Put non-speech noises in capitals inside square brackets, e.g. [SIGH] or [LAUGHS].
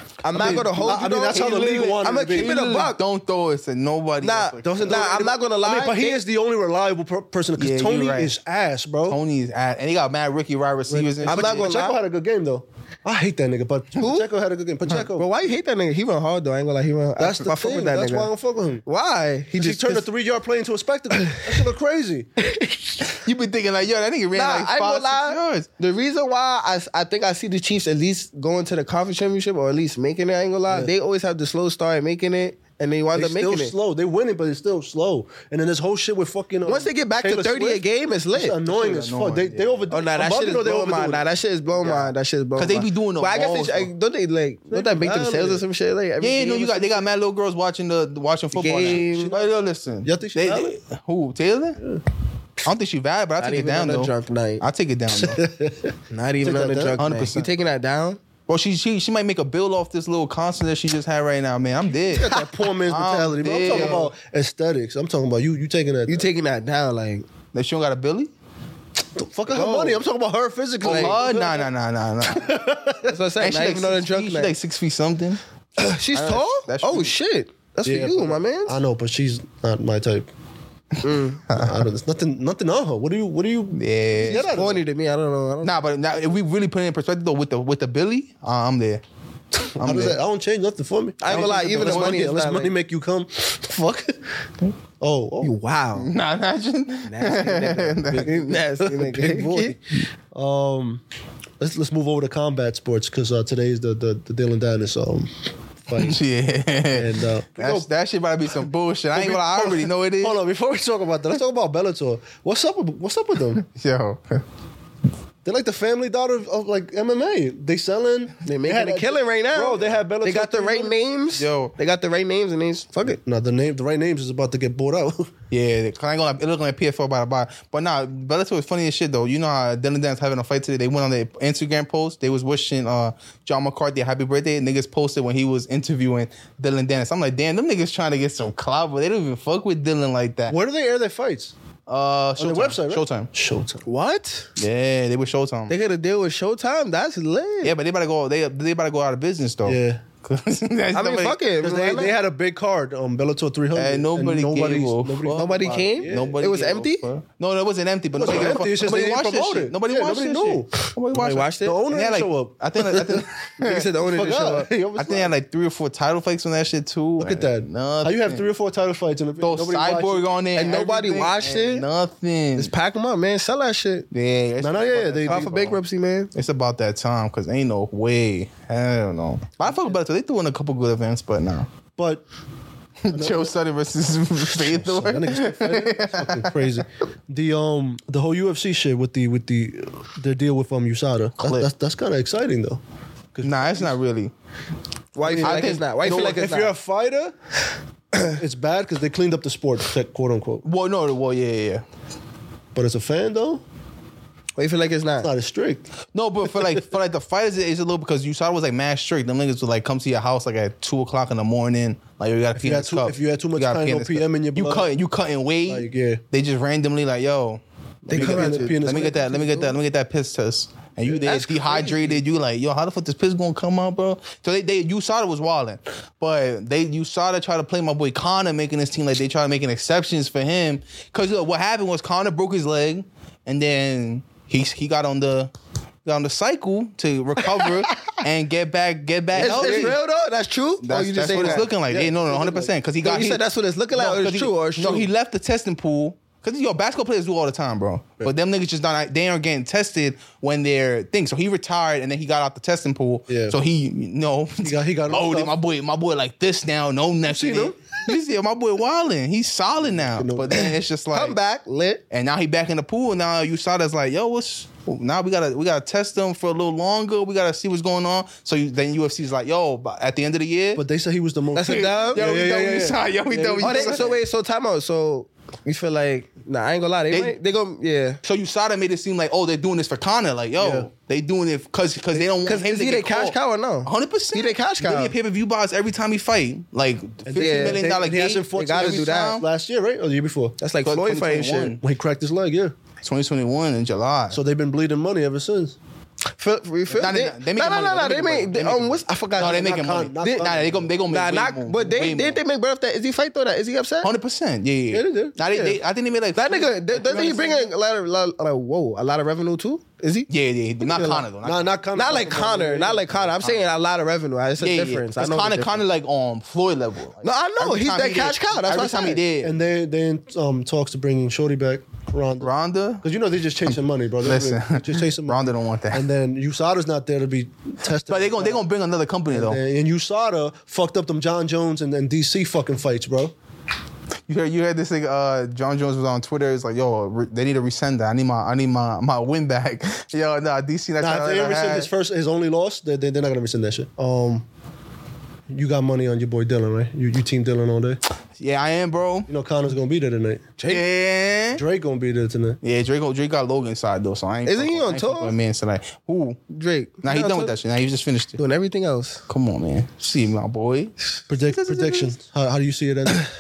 I'm not gonna hold I you. mean, that's how the league wanted I'm gonna it to be. keep it a buck. Mm. Don't throw it to nobody. Nah, That's don't- like- nah, I'm not gonna lie. I mean, but he They- is the only reliable per- person Yeah, because you're Tony right. is ass, bro. Tony's at, and he got mad Ricky wide receivers. And I'm shit. not gonna Pacheco lie. had a good game though. I hate that nigga, but Pacheco had a good game. Pacheco. Bro, why you hate that nigga? He run hard though. I ain't gonna lie. He run. That's I, the I fuck thing. with that That's nigga. why I don't fuck with him. why he He just turned a three yard play into a [SIGHS] spectacle. that shit look crazy. You been thinking like, yo, that nigga ran Nah, like I ain't five, gonna six lie. yards. The reason why I, s- I think I see the Chiefs at least going to the conference championship or at least making it, I ain't gonna lie. They always have the slow start and making it, and they wind They up still making it. slow. They winning, but it's still slow. And then this whole shit with fucking. um, Once they get back Taylor to 30 a Swift, game, it's lit. it's annoying as fuck. They they overdo. Oh nah, a that month shit ago, is they blowing my overdoing Nah, it. that shit is blowing my That shit is blowing 'Cause they my- be doing the But I guess balls, they, I, bro. don't they like don't that make them sales or some shit like every Yeah, no, game you or got they got mad little girls watching the watching football. Game. Game. Like, yo, listen, Y'all think she They- valid? they- who Taylor? I don't think she valid, but I Not take it even down on a though. drunk night. I take it down. though. something? [LAUGHS] Not even Take on that the down. drunk night. 100%. You taking that down? Well, she she she might make a bill off this little concert that she just had right now, man. I'm dead. That poor [LAUGHS] Oh, man's mentality. Bro. I'm talking dead. about aesthetics. I'm talking about you. You taking that? You taking that down? Like that she don't got a Billy? fucking her money. I'm talking about her physically. Oh, nah, nah, nah, nah, [LAUGHS] nah. that's what I'm saying. And she Not like, even on a six drunk feet, she like night. six feet something. She's I- tall. that's Oh true. shit, that's for Yeah, you, but- my man. Mm. I know, but she's not my type. [LAUGHS] I don't, there's nothing, nothing on her. What do you? What do you? Yeah. Get out of Corny to me. I don't know. I don't Nah, but now if we really put it in perspective though, with the with the Billy, uh, I'm there. How I'm does that? there. I don't change nothing for me. I ain't gonna lie, even Unless the money money, is unless not money like- make you come. Fuck. Oh, oh. Wow. Nah, [LAUGHS] imagine. [LAUGHS] Nasty nigga. Big boy. Um, let's let's move over to combat sports because uh, today is the the, the Dylan Dennis um fight. yeah. And uh, That's, that shit about to be some bullshit. [LAUGHS] I ain't gonna lie, I Hold on. already know it is. hold on, before we talk about that, let's talk about Bellator. What's up? With, what's up with them? Yo. They're like the family daughter of, of like MMA. They selling. They making had a a- killing right now. Bro, they had Bellator. They got the right 300. names. Yo. they got the right names, and they just- fuck it. No, the name, the right names is about to get bought out. Yeah, 'cause I ain't gonna lie, it look like PFL by the by. But nah, Bellator is funny as shit though. You know how Dylan Dan's having a fight today. They went on their Instagram post. They was wishing uh John McCarthy a happy birthday. Niggas posted when he was interviewing Dylan Dennis. I'm like, damn, them niggas trying to get some clout, but they don't even fuck with Dylan like that. Where do they air their fights? Uh, On Showtime. their website, right? Showtime. Showtime. What? Yeah, they were Showtime. They got a deal with Showtime. That's lit. yeah, but they better go. They they better go out of business though. [LAUGHS] Yeah. I I mean, fuck it. 'Cause they, Why they not? had a big card on Bellator 300. Hey, nobody and nobody's- gave a nobody- fuck. nobody about came? Yeah. Nobody It was gave a empty? fuck. No, it wasn't empty. It But wasn't nobody gave a empty, fuck. it's just nobody they didn't watched that promote shit. it. Nobody Yeah, watched nobody that knew. shit. Nobody watched, watched it? And The owner they had, didn't like- show up. I think. I think. They said the owner didn't show Forgot. up. Yo, I what's think they had like three or four title fights on that shit too. Look at that. Nothing. How you have three or four title fights in the Throw cyborg on there And nobody everything, watched and it? Nothing. Just pack them up, man. Sell that shit. yeah, it's No, no, about yeah, that they- time, File for bro. bankruptcy, man. It's about that time because ain't no way. Hell no. But I fuck about it. They threw in a couple good events, but no. But Joe Sutton [LAUGHS] versus That Faith Thor. nigga's [LAUGHS] fucking crazy. The um the whole UFC shit with the with the the deal with um USADA. That, that's that's kind of exciting though. Nah, it's not really. Why you feel I like think- it's not? Why you no, feel like if it's you're a not? fighter, [CLEARS THROAT] it's bad because they cleaned up the sport, quote unquote. Well, no, well, yeah, yeah, yeah. But as a fan though, Why you feel like it's not? not as strict. No, but for like for like the fighters, it- it's a little because you saw it was like mad strict. Them niggas would like come to your house like at two o'clock in the morning. Like you got to pee you in had this too- cup. if you had too much gotta time, pee no this PM cup. in your You blood. cut, you cutting weight. Like, yeah. They just randomly like, yo, They Let me come get at the you. penis let me back. get that, let me get that, let me get that piss test. And you there That's dehydrated. You like, yo, how the fuck this piss gonna come out, bro? So they, they USADA was wilding, but they USADA tried to play my boy Connor, making this team like they try to making exceptions for him. Cause look, what happened was Connor broke his leg, and then he he got on the got on the cycle to [LAUGHS] recover and get back get back It's, healthy. it's real though. That's true. That's, or Oh, you just that's saying what it's that? looking like. Yeah, no, no, hundred percent. Because he No, got. you he- said that's what it's looking like, or it's 'cause he- true, or it's no, true. he left the testing pool. Cause yo, basketball players do all the time, bro. But them niggas just not they aren't getting tested when they're thing. So he retired and then he got out the testing pool. Yeah. So he no got- he [LAUGHS] got loaded. himself. My boy, my boy like this now, no next. seen him? You see my boy Wildin. He's solid now. know. But then it's just like Come back, lit. and now he back in the pool. Now you saw that's like, yo, what's now we gotta we gotta test him for a little longer. We gotta see what's going on. So you, then UFC's like, yo, by- at the end of the year, But they said he was the most. That's a dub. yo, Yeah, we yeah, know yeah, what you yeah. saw, yo, we know what Oh, you they, saw. so wait, so time out. So you feel like nah? I ain't gonna lie. They They- might- they go yeah. So you saw that made it seem like, oh, they're doing this for Connor. Like, yo, Yeah. they doing it because because they don't want Cause him is to he get the cash caught. cow or no? Hundred percent. He the cash cow. He pay per view buys every time he fight. Like fifty yeah, million they- dollar he gate. hasn't fought every gotta do that. time. last year, right? Or the year before? That's like But Floyd fighting shit. 2021. when he cracked his leg. Yeah. 2021 in July. So they've been bleeding money ever since. Feel, you feel, Nah, they, they- they making nah, nah, money, nah, nah, though. They They making money. make. They, They making um, what's I forgot? no, they Nah, making Con- money. not They- Con- Nah, they gonna they gonna make Nah, way not. more, But way they didn't they more. make bread off that? Is he fight though? That is he upset? Hundred percent, yeah, yeah. Yeah, they did. Nah, Yeah. They, they, I think they made like That nigga th- doesn't he bring in a lot of, lot, lot of whoa a lot of revenue too? Is he? Yeah, yeah, yeah. not Connor though. Nah, not Connor. Not like Connor, not like Connor. I'm saying a lot of revenue. It's a yeah, difference. Yeah. I know the Connor, difference. Connor, like um Floyd level. Like, No, I know. every He's time that he cash did- cow. That's every what I time he said. did. And they they in um, talks to bringing Shorty back, Ronda. Rhonda, Because you know they just chasing money, bro. They Listen. they just chasing money. Ronda don't want that. And then USADA's not there to be tested. but they gonna they gonna bring another company though. And, and USADA fucked up them John Jones and, and DC fucking fights, bro. You heard, you heard this thing. Uh, John Jones was on Twitter. It's like, yo, re- they need to resend that. I need my, I need my, my win back. [LAUGHS] yo, nah, DC. That's Nah, if they didn't rescind his first, his only loss, they, they, they're not gonna rescind that shit. Um, you got money on your boy Dylan, right? You, you team Dylan all day. Yeah, I am, bro. You know Connor's gonna be there tonight. Yeah. Drake gonna be there tonight. Yeah, Drake, Drake got Logan side though, so I ain't. Isn't he fucking- I on ain't tour? fucking with Man, so like, who? Drake. Nah, he You know, done with that shit. Nah, he just finished it. Doing everything else. Come on, man. See my boy. Predict prediction. How, how do you see it? Ending?